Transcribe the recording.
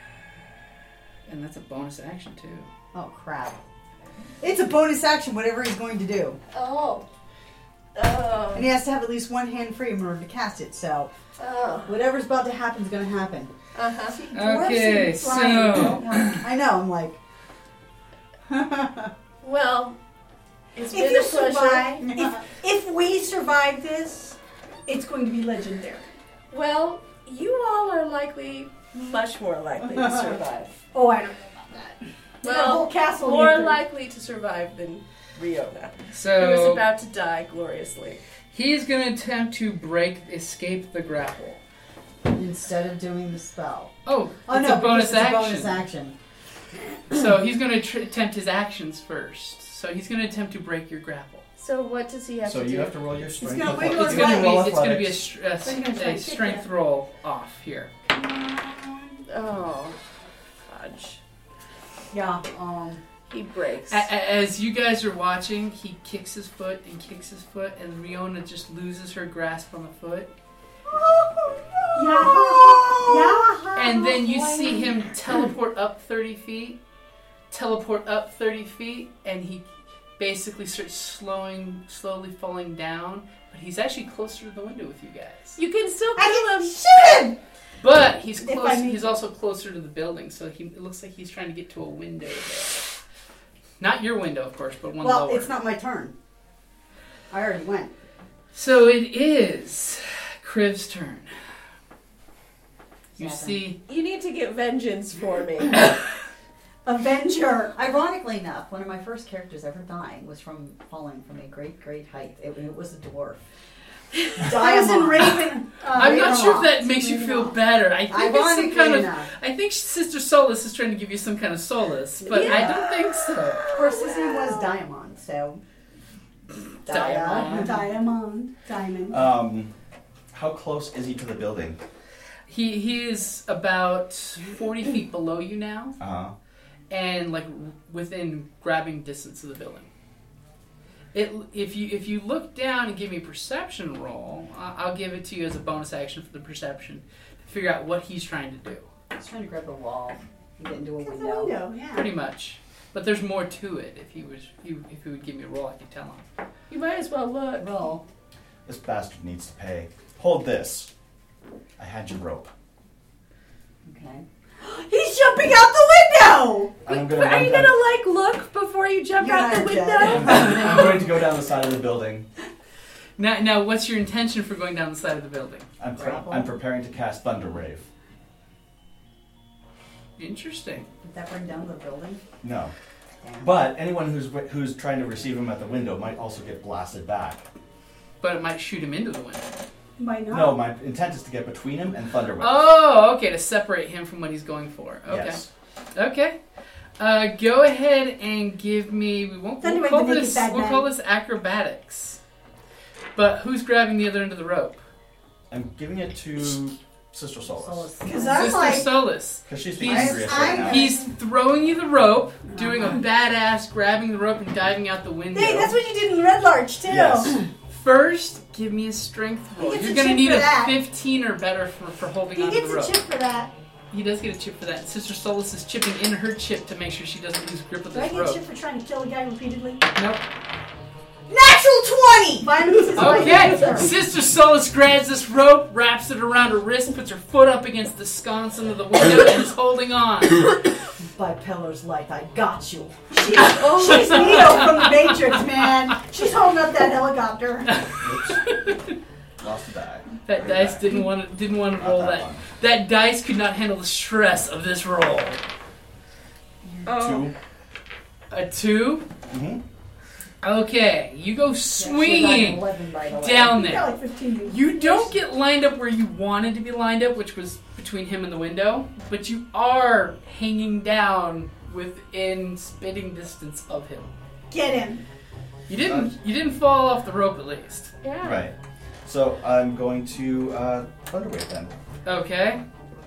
And that's a bonus action too. Oh crap. It's a bonus action, whatever he's going to do. Oh. Oh. And he has to have at least one hand free in order to cast it, so Oh. whatever's about to happen is gonna happen. Uh huh. Okay, so I know, I'm like Well, it's if been you a pleasure. survive, if, if we survive this, it's going to be legendary. Well, you all are likely, much more likely to survive. Oh, I don't. Well, the whole Well, castle. more you- likely to survive than Riona, who is so about to die gloriously. he's gonna attempt to break escape the grapple. instead of doing the spell. Oh, Oh it's no, a bonus because it's action. a bonus action. So he's gonna tr- attempt his actions first. So he's gonna attempt to break your grapple. So what does he have So to do? you have to roll your strength. gonna with- wiggle It's Or gonna roll be it's gonna be a, athletics. str- a, Or you can try a to kick strength it. roll off here. oh, fudge. Yeah. Um He breaks. A- a- As you guys are watching, he kicks his foot and kicks his foot, and Riona just loses her grasp on the foot. Yaha. Yaha. And then you see him teleport up 30 feet, teleport up 30 feet, and he basically starts slowing, slowly falling down. But he's actually closer to the window with you guys. you can still kill I him. can shoot him. But he's I close. may- He's also closer to the building, so he it looks like he's trying to get to a window. There. Not your window, of course, but one well, lower. it's not my turn. I already went. So it is Criv's turn. You Seven. see, You need to get vengeance for me. Avenger. Ironically enough, one of my first characters ever dying was from falling from a great, great height. It, it was a dwarf. I was in Diamond. Raven. Uh, I'm not sure if Ravenloft. that makes you feel better. I think it's some Ironically kind of. enough. I think Sister Solace is trying to give you some kind of solace, but I don't think so. Of course, his name was Diamond, so. Diamond. Diamond. Diamond. Uh, Um, how close is he to the building? He he is about 40 feet below you now, Uh, and like within grabbing distance of the building. It, if you if you look down and give me a perception roll, I- I'll give it to you as a bonus action for the perception to figure out what he's trying to do. He's trying to grab the wall and get into a It's a window. window, yeah. Pretty much, but there's more to it. If he was he, if he would give me a roll, I could tell him. You might as well look. Roll. this bastard needs to pay. Hold this. I had your rope. Okay. He's jumping out the window. But I'm gonna are run you down- gonna like look before you jump You're out the not window? dead. I'm going to go down the side of the building. Now, now, what's your intention for going down the side of the building? I'm, pre- Grapple. I'm preparing to cast Thunder Wave. Interesting. Did that bring down the building? No. Damn. But anyone who's wi- who's trying to receive him at the window might also get blasted back. But it might shoot him into the window. Why not? No, my intent is to get between him and Thunder Wave. Oh, okay, to separate him from what he's going for. Okay. Yes. Okay. Uh, go ahead and give me. We won't Thunder we'll Wave, call the naked this. bad We'll man. call this acrobatics. But who's grabbing the other end of the rope? I'm giving it to Sister Solace. Because I'm Sister like- Solis. Because she's the He's- angriest right now. He's throwing you the rope, doing a badass grabbing the rope and diving out the window. Hey, that's what you did in Red Larch too. Yes. First, give me a strength roll. gets You're a gonna chip need for a that. 15 or better for, for holding He onto gets the a rope. chip for that. He does get a chip for that. Sister Solace is chipping in her chip to make sure she doesn't lose grip of Do I this get a rope. chip for trying to kill a guy repeatedly? Nope. Natural 20! Violence is my Okay, answer. Sister Solace grabs this rope, wraps it around her wrist, puts her foot up against the sconce under the window, and is holding on. By Peller's light, I got you. She's, oh, she's Neo from the Matrix, man. She's holding up that helicopter. Oh, Lost a die. That dice didn't want to, didn't want to roll that that. one. That dice could not handle the stress of this roll. Oh, Two. A two. Mhm. Okay, you go She's like an swinging 11, by the way. down He's there. got like 15 minutes. You don't get lined up where you wanted to be lined up, which was between him and the window, but you are hanging down within spitting distance of him. Get him. You didn't you didn't fall off the rope at least. yeah. Right. So I'm going to uh, Thunder Wave then. Okay.